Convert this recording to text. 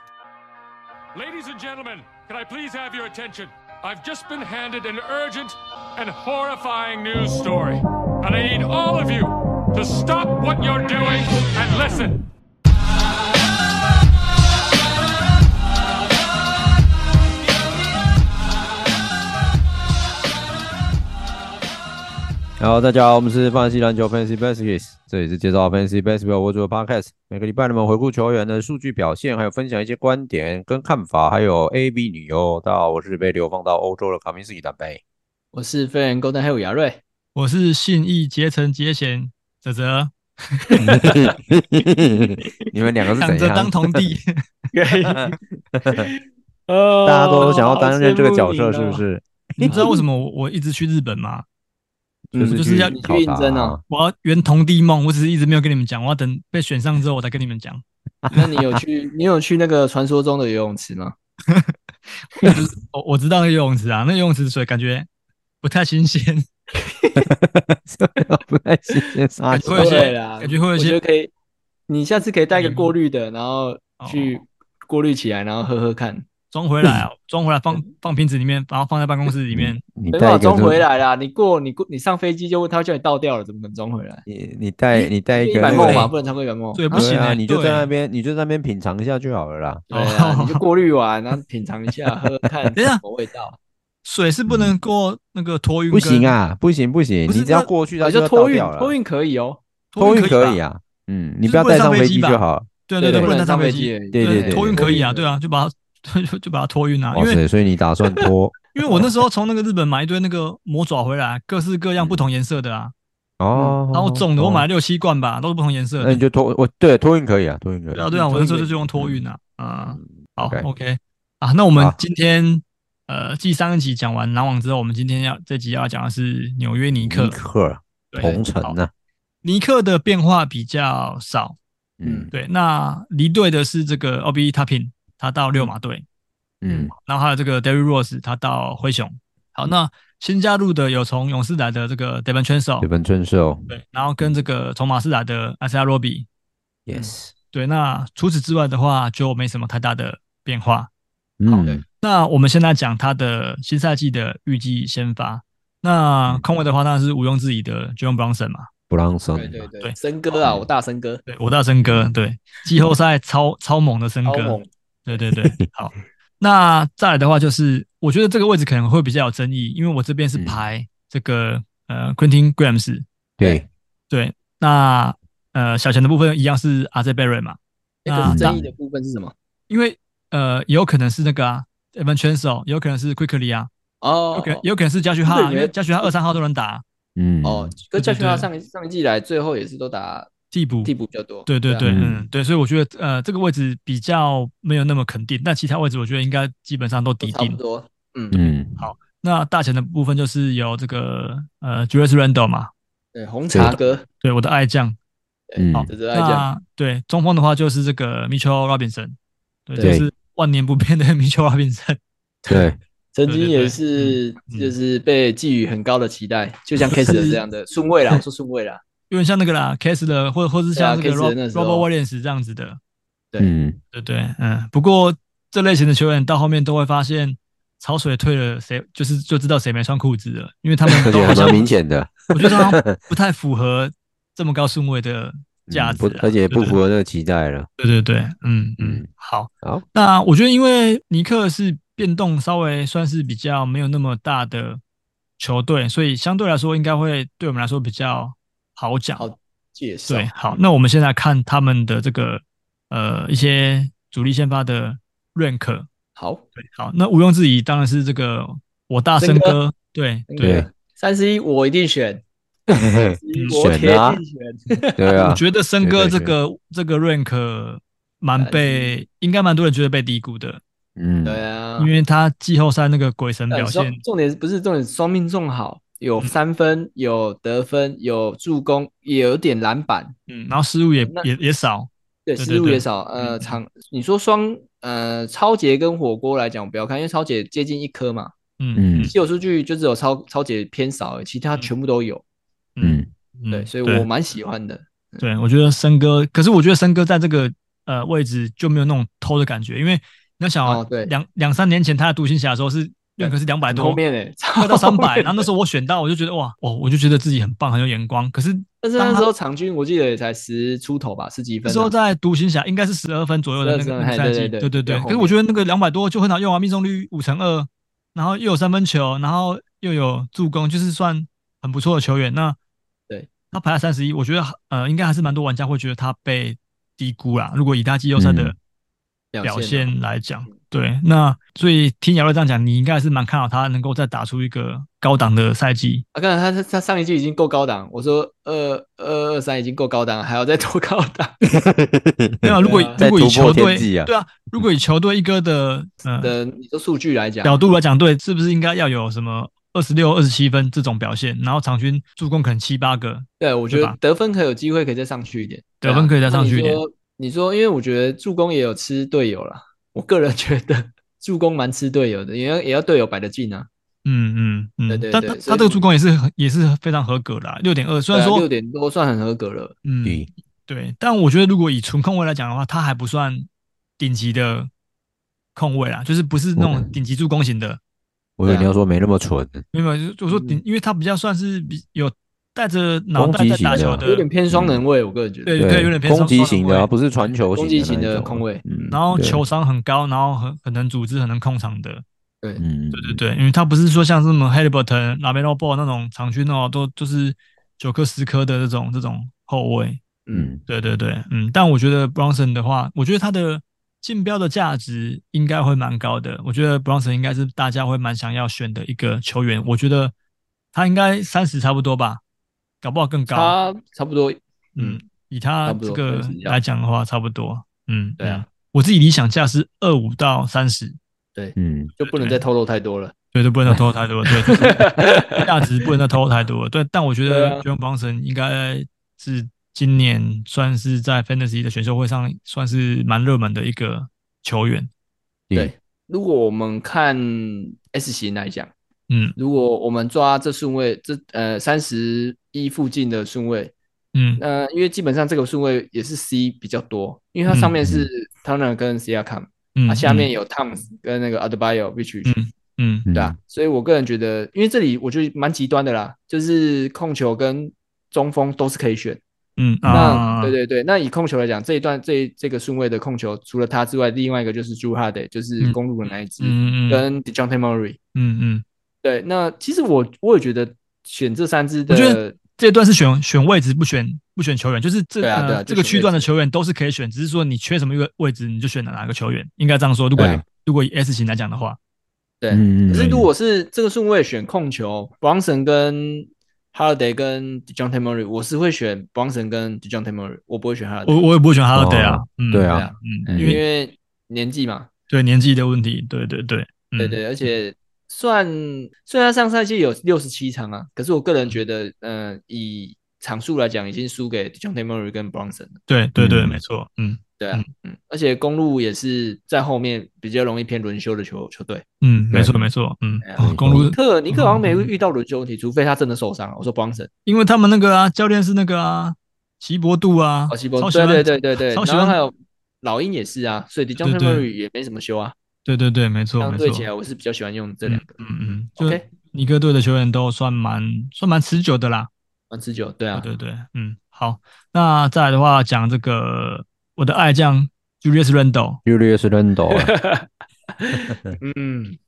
Ladies and gentlemen, can I please have your attention? I've just been handed an urgent and horrifying news story. And I need all of you to stop what you're doing and listen. 然后大家好，我们是范西篮球 Fancy Baskets，这里是介绍 Fancy Basketball 我主的 Podcast。每个礼拜我们回顾球员的数据表现，还有分享一些观点跟看法，还有 A B 女优。大家好，我是被流放到欧洲的卡明斯基大杯。我是飞人 Golden Hill 亚瑞，我是信义结成节险泽泽，你们两个是想怎着样？当童弟， 哦大 大家都想要担任这个角色，是不？是？你知道为什么我我一直去日本吗？就嗯是就是要去去考应察征啊我要圆童弟梦，我只是一直没有跟你们讲，我要等被选上之后我再跟你们讲。那你有去你有去那个传说中的游泳池吗？我就是我我知道那个游泳池啊，那游泳池水感觉不太新鲜， 不太新鲜啥感事觉会有一对些啦感觉会有我一觉些得可以，你下次可以带个过滤的，嗯然后去过滤起来，然后喝喝看。哦装回 来啊，装回来放放瓶子里面，然后放在办公室里面。你没带办法一个装这回，来啦，你过你过你上飞机就问他叫你倒掉了，怎么可能装回来？你你带你带一一个百那个梦嘛，不能超过一百梦。对不啊行对啊，欸你就对在那边你就在那边品尝一下就好了啦。对啊，你就过滤完，然后品尝一下，喝喝看 等一下什么味道。水是不能过那个托运，嗯不行，啊，不行不行，不是你只要那过去它我就就要托倒运，掉了。托运可以哦。托运可吧以，啊，嗯，你就是不要不能带上上飞飞机机吧就好。对对对对，不能能带上飞飞机，而已对对对托运可以啊，对啊。啊，就把它 就就把它托运啊，哇因为哦塞，所以你打算拖 因为我那时候从那个日本买一堆那个魔爪回来，各式各样不同颜色的啊，哦？嗯然后总的我哦买了，六七罐吧，都是不同颜色那的你。就托我对托运可以啊，托运可以。对啊对啊，我那时候就托运可以是用托运啊，啊，好嗯 OK OK 啊，那我们好今天呃继上一集讲完篮网之后，我们今天要这集要讲的是纽约尼克尼，克对同城啊好呢，尼克的变化比较少，嗯对，那离队的是这个 OB Toppin，他到六马队，嗯，然后还有这个 d e r r y Rose，他到灰熊。嗯好，那新加入的有从勇士来的这个 Devin c h a n s e 日 l 本哦春秀对，然后跟这个从马刺来的 a s a r o b i 嗯，yes，对，那除此之外的话就没什么太大的变化。嗯，那我们现在讲他的新赛季的预计先发。那空位的话，当然是毋庸置疑的 j o h n Brunson 嘛，布朗森对对对对，森哥啊，我大森哥，对，我大森哥，对，季后赛超超猛的森超哥，猛。对对 对，好。那再来的话，就是我觉得这个位置可能会比较有争议，因为我这边是嗯排这个、呃 Quentin Grimes，哎对，对，那呃小前的部分一样是 RJ Barry 嘛，哎可那是这争议的部分是什么？因为呃也有可能是那个啊 Evan c h a n c e l 也有可能是 Quickly 啊，有哦可能也有可能是加许哈不是，因你为们加许哈二三号都能打嗯，哦，可是教学对对他对上一上一季来最后也是都打替补，替补比较多。对对啊对，嗯嗯对，所以我觉得呃这个位置比较没有那么肯定，但其他位置我觉得应该基本上都都底差不定。多。嗯，嗯，好那大前的部分就是有这个呃 Julius Randle 嘛，对，红茶哥，对，我的爱将。嗯，好这是爱讲那对中锋的话，就是这个 Mitchell Robinson，对，对就是万年不变的 Mitchell Robinson。对，曾经对对对也是嗯就是被寄予很高的期待，就像 Case 这样的 顺位啦，我说顺位啦，有点像那个啦 c a s e 的，或或是像这对个啊 Rob, Kessler 那时候 Robert Williams 这样子的，对嗯，对对，嗯。不过这类型的球员到后面都会发现，潮水退了，谁就是就知道谁没穿裤子了，因为他 而们都且好还像蛮明 显的，我觉得好像不太符合这么高顺位的价嗯值、啊不，而且不对符合那个期待了。对对对，嗯嗯嗯，好。好，那我觉得，因为尼克是变动稍微算是比较没有那么大的球队，所以相对来说应该会对我们来说比较好讲。好介绍对，好，那我们现在看他们的这个呃一些主力先发的 rank。好，对，好，那毋庸置疑，当然是这个我大森森哥哥。对森对 对，三十一我一定选，我铁选啊定选，对啊我，觉得森对哥对呃这对个这个 rank 蛮被应该蛮多人觉得被低估的。嗯，呃对啊，因为他季后赛那个鬼神但表双现，重点不是重点，双命中好，有三分，有得分，有助攻，也有点篮板，嗯，然后失误也那也也少，对，对失对误对也少。嗯呃，长你说双呃超杰跟火锅来讲，我不要看，因为超杰接近一颗嘛，嗯嗯稀有数据就只有超超杰偏少而已，其他全部都有。嗯嗯嗯，对，所以我蛮喜欢的。对，我觉得森哥，可是我觉得森哥在这个呃位置就没有那种偷的感觉，因为你要想啊哦对两两三年前他的独行侠的时候是认可是两百很多，后面呢，快超到三百，后面然后那时候我选到，我就觉得哇，哦我我就觉得自己很棒，很有眼光。可是但是那时候场均我记得也才十出头吧，十几那分时候啊。在独行侠应该是十二分左右的那个12那个赛季，对对对对对对。在后可面是我觉得那个两百多就很好用啊，命中率五成二，然后又有三分球，然后又有助攻，就是算很不错的球员。那对他排在三十一，我觉得呃应该还是蛮多玩家会觉得他被低估啦。如果以他季后赛的嗯表表现嗯现来讲，对，那所以听姚乐这样讲，你应该还是蛮看好他能够再打出一个高档的赛 季。啊，刚才他他他上一季已经够高档，我说二二二三已经够高档，还要再多高 档没有，如果以啊如果以再突球破队天际啊对啊，如果以球队一哥的呃的？你说数据来讲，角度来讲，对，是不是应该要有什么二十六、二十七分这种表现，然后场均助攻可能七八个，对，我觉对得吧得分可有机会可以再上去一点，得分可以再上去一点对啊。那你说，你说因为我觉得助攻也有吃队友啦， 我个人觉得 助攻蛮吃队友的，也要也要队友摆得进啊。嗯嗯嗯，对对但对他所他以这个助攻也是很也是非常合格的、啊，六点二，虽然说、六点多算很合格了，嗯对，对，但我觉得如果以纯控卫来讲的话，他还不算顶级的控卫啦，就是不是那种嗯顶级助攻型的，我以啊为你要说没那么蠢，没有，没有就我说顶，嗯因为他比较算是比有带着脑袋攻击在打型球的的，啊有点偏双能位，我个人觉得。啊嗯嗯对对有点偏攻击双型双的人啊，位不是传球型攻击型的那的种控卫，嗯然后对球商很高，然后很很能组织，很能控场的。嗯，对对对，因为他不是说像什么 Halliburton、拉梅洛鲍那种场均哦，都就是九颗十颗的这种这种后卫。嗯，嗯对对对，嗯，但我觉得 Bronson 的话，我觉得他的竞标的价值应该会蛮高的。我觉得 Bronson 应该是大家会蛮想要选的一个球员。我觉得他应该三十差不多吧，搞不好更高。差差不多。嗯嗯，以他差不这多个三十一样来讲的话，差不多。嗯，对啊嗯，我自己理想价是二五到三十。对，嗯，就不能再透露太多了。对对，不 能再偷太多，对，就是价值不能再偷太多。对，但我觉对得啊 John Bronson 应该是今年算是在 Fantasy 的选秀会上算是蛮热门的一个球员。对，如果我们看 S 型来讲，嗯如果我们抓这顺位，这呃三十一附近的顺位，嗯那因为基本上这个顺位也是 C 比较多，因为它上面是 Turner 跟 c i a c o m 嗯，啊，下面有 Towns 跟那个 Adbio b i c h 嗯嗯对对啊，，所以我个人觉得，因为这里我觉得蛮极端的啦，就是控球跟中锋都是可以选。嗯嗯那啊，对对对，那以控球来讲，这一段这这个顺位的控球，除了他之外，另外一个就是 j u h a d 就是公路的那一支，嗯，嗯嗯跟 Dejounte Murray。嗯嗯，对，那其实我我也觉得选这三支我觉得的，这段是选选位置不选不选球员，就是这对啊对啊呃这就个选区段的位置球员都是可以选，只是说你缺什么一个位置你就选哪个球员，应该这样说。如果对啊如果以 S 型来讲的话，对，嗯可是如果是这个顺位选控球，Bronson 跟 Holiday 跟 Dejounte Murray，我是会选 Bronson 跟 Dejounte Murray，我不会选 Holiday，我我也不会选 Holiday 啊哦，嗯，对对啊啊，嗯，因因为为年纪嘛，对年纪的问题，对对对，嗯、对对，而且算虽然上赛季有六十七场啊，可是我个人觉得，嗯、以场数来讲，已经输给 Dejounte Murray 跟 Bronson 了。对对对，嗯没错，嗯对啊，嗯，而且公路也是在后面比较容易偏轮休的球球队。嗯，对没错没错，嗯哎，呀哦公路尼，克尼克好像没嗯遇到轮休问题，除非他真的受伤了。啊我说 Bronson，因为他们那个啊，教练是那个啊，齐博度啊，哦，西伯，超喜对欢，对对对对，超然喜后欢还有老鹰也是啊，所以 Dejounte 对 Murray 也没什么休啊。对对对，没错相没对错，起来，我是比较喜欢用这两个，嗯嗯，就 OK 尼克队的球员都算蛮算蛮持久的啦，蛮持久。对啊，对对对，嗯，好，那再来的话讲这个我的爱将 Julius Randle， Julius Randle 啊嗯，